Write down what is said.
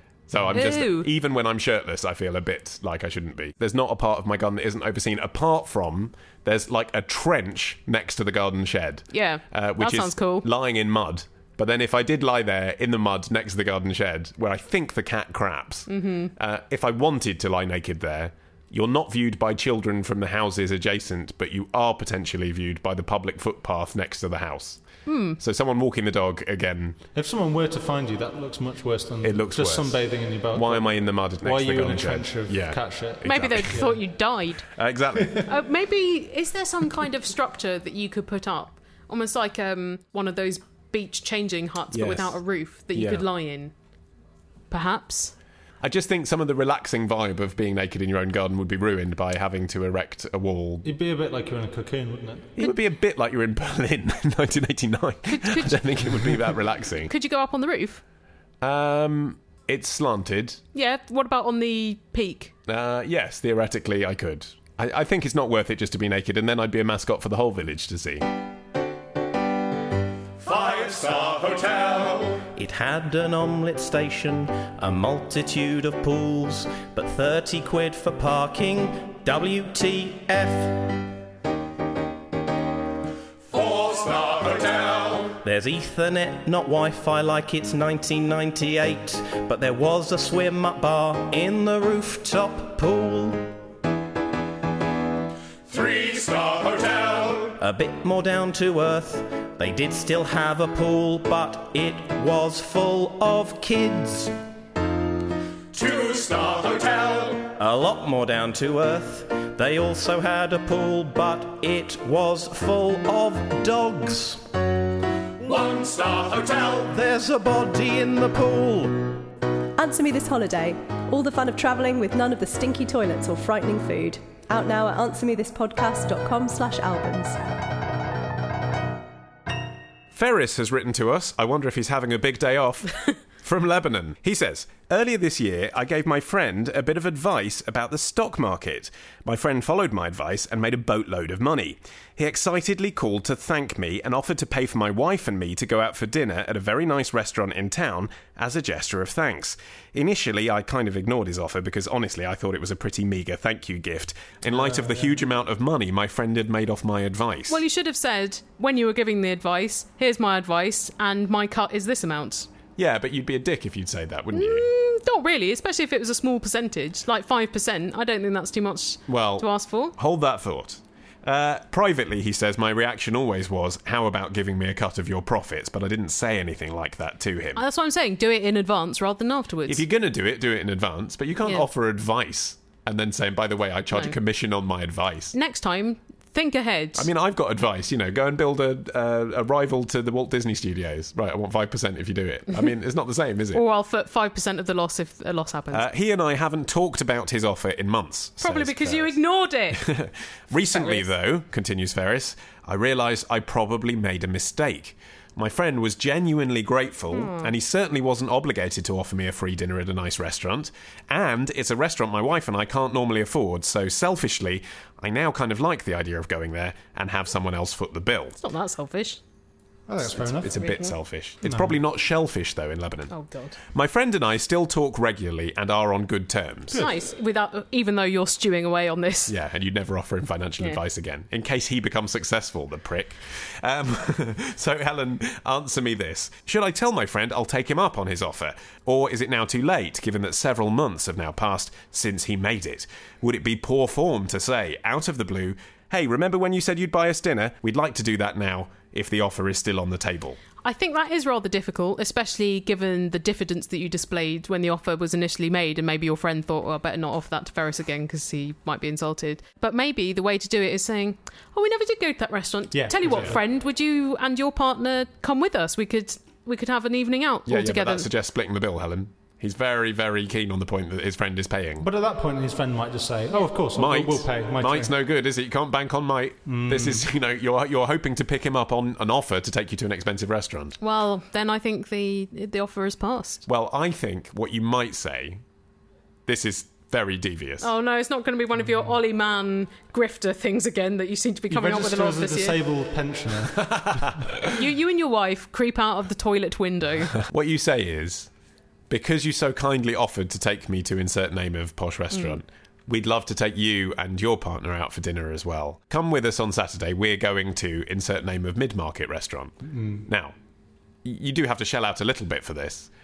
So I'm just Ew. even when I'm shirtless, I feel a bit like I shouldn't be. There's not a part of my garden that isn't overseen. Apart from there's like a trench next to the garden shed. Yeah, uh, which that is sounds cool. lying in mud. But then if I did lie there in the mud next to the garden shed, where I think the cat craps, Mm-hmm. uh, if I wanted to lie naked there, you're not viewed by children from the houses adjacent, but you are potentially viewed by the public footpath next to the house. Hmm. So someone walking the dog again. If someone were to find you, that looks much worse than It looks just worse. sunbathing in your balcony. Why am I in the mud next Why are to the you in garden a trench shed? of cat shit? Maybe they exactly. thought you died. Uh, exactly. Uh, maybe is there some kind of structure that you could put up, almost like um, one of those beach changing huts, Yes. but without a roof that you Yeah. could lie in? Perhaps. I just think some of the relaxing vibe of being naked in your own garden would be ruined by having to erect a wall. It'd be a bit like you're in a cocoon, wouldn't it? It would be a bit like you're in Berlin in 1989. I don't think it would be that relaxing. Could you go up on the roof? Um, it's slanted. Yeah. What about on the peak? Uh, yes, theoretically, I could. I, I think it's not worth it just to be naked, and then I'd be a mascot for the whole village to see. Five Star Hotel. It had an omelette station, a multitude of pools, but 30 quid for parking. WTF. Four Star Hotel. There's Ethernet, not Wi Fi like it's 1998, but there was a swim up bar in the rooftop pool. Three Star Hotel. A bit more down to earth. They did still have a pool, but it was full of kids. Two Star Hotel. A lot more down to earth. They also had a pool, but it was full of dogs. One Star Hotel. There's a body in the pool. Answer me this holiday. All the fun of travelling with none of the stinky toilets or frightening food. Out now at answermethispodcast.com slash albums. Ferris has written to us. I wonder if he's having a big day off. from Lebanon. He says, Earlier this year, I gave my friend a bit of advice about the stock market. My friend followed my advice and made a boatload of money. He excitedly called to thank me and offered to pay for my wife and me to go out for dinner at a very nice restaurant in town as a gesture of thanks. Initially, I kind of ignored his offer because honestly, I thought it was a pretty meagre thank you gift in light of the huge amount of money my friend had made off my advice. Well, you should have said when you were giving the advice, here's my advice, and my cut is this amount. yeah, but you'd be a dick if you'd say that, wouldn't you? Mm, Not really, especially if it was a small percentage, like 5%. I don't think that's too much Well- to ask for. Hold that thought. Uh, privately, he says, my reaction always was, How about giving me a cut of your profits? But I didn't say anything like that to him. That's what I'm saying. Do it in advance rather than afterwards. if you're going to do it, do it in advance, but you can't Yeah. offer advice and then saying, By the way, I charge No. a commission on my advice. Next time, think ahead. I mean, I've got advice, you know, go and build a, uh, a rival to the Walt Disney Studios. Right, I want 5% if you do it. I mean, it's not the same, is it? or I'll foot 5% of the loss if a loss happens. Uh, he and I haven't talked about his offer in months. Probably says because you Ferris. ignored it. Recently, though, continues Ferris, I realised I probably made a mistake. My friend was genuinely grateful, Hmm. and he certainly wasn't obligated to offer me a free dinner at a nice restaurant. And it's a restaurant my wife and I can't normally afford, so selfishly, I now kind of like the idea of going there and have someone else foot the bill. Not that selfish. I think that's fair enough. It's a bit selfish. It's probably not shellfish, though, in Lebanon. Mm-hmm. Oh, God. My friend and I still talk regularly and are on good terms. Nice. Without, even though you're stewing away on this. Yeah, and you'd never offer him financial Yeah. advice again in case he becomes successful, the prick. Um, so, Helen, answer me this. Should I tell my friend I'll take him up on his offer? Or is it now too late, given that several months have now passed since he made it? Would it be poor form to say, out of the blue, hey, remember when you said you'd buy us dinner? We'd like to do that now if the offer is still on the table. I think that is rather difficult, especially given the diffidence that you displayed when the offer was initially made, and maybe your friend thought, "Well, I better not offer that to Ferris again because he might be insulted." But maybe the way to do it is saying, "Oh, we never did go to that restaurant. Yeah, Tell you what, exactly. friend, would you and your partner come with us? We could we could have an evening out all Yeah, yeah, but together." that suggests splitting the bill, Helen. He's very, very keen on the point that his friend is paying. But at that point, his friend might just say, "Oh, of course, Might. we'll, we'll pay." Might, Might's yeah. no good, is it? You can't bank on might. This is, you know, you're you're hoping to pick him up on an offer to take you to an expensive restaurant. well, then I think the the offer is passed. Well, I think what you might say, this is very devious. Oh no, it's not going to be one of your Ollie Man grifter things again that you seem to be You coming up with a register lot as a this year. disabled pensioner. You, you and your wife creep out of the toilet window. What you say is, because you so kindly offered to take me to insert name of posh restaurant. We'd love to take you and your partner out for dinner as well. Come with us on Saturday. We're going to insert name of mid market restaurant. Now, y- you do have to shell out a little bit for this,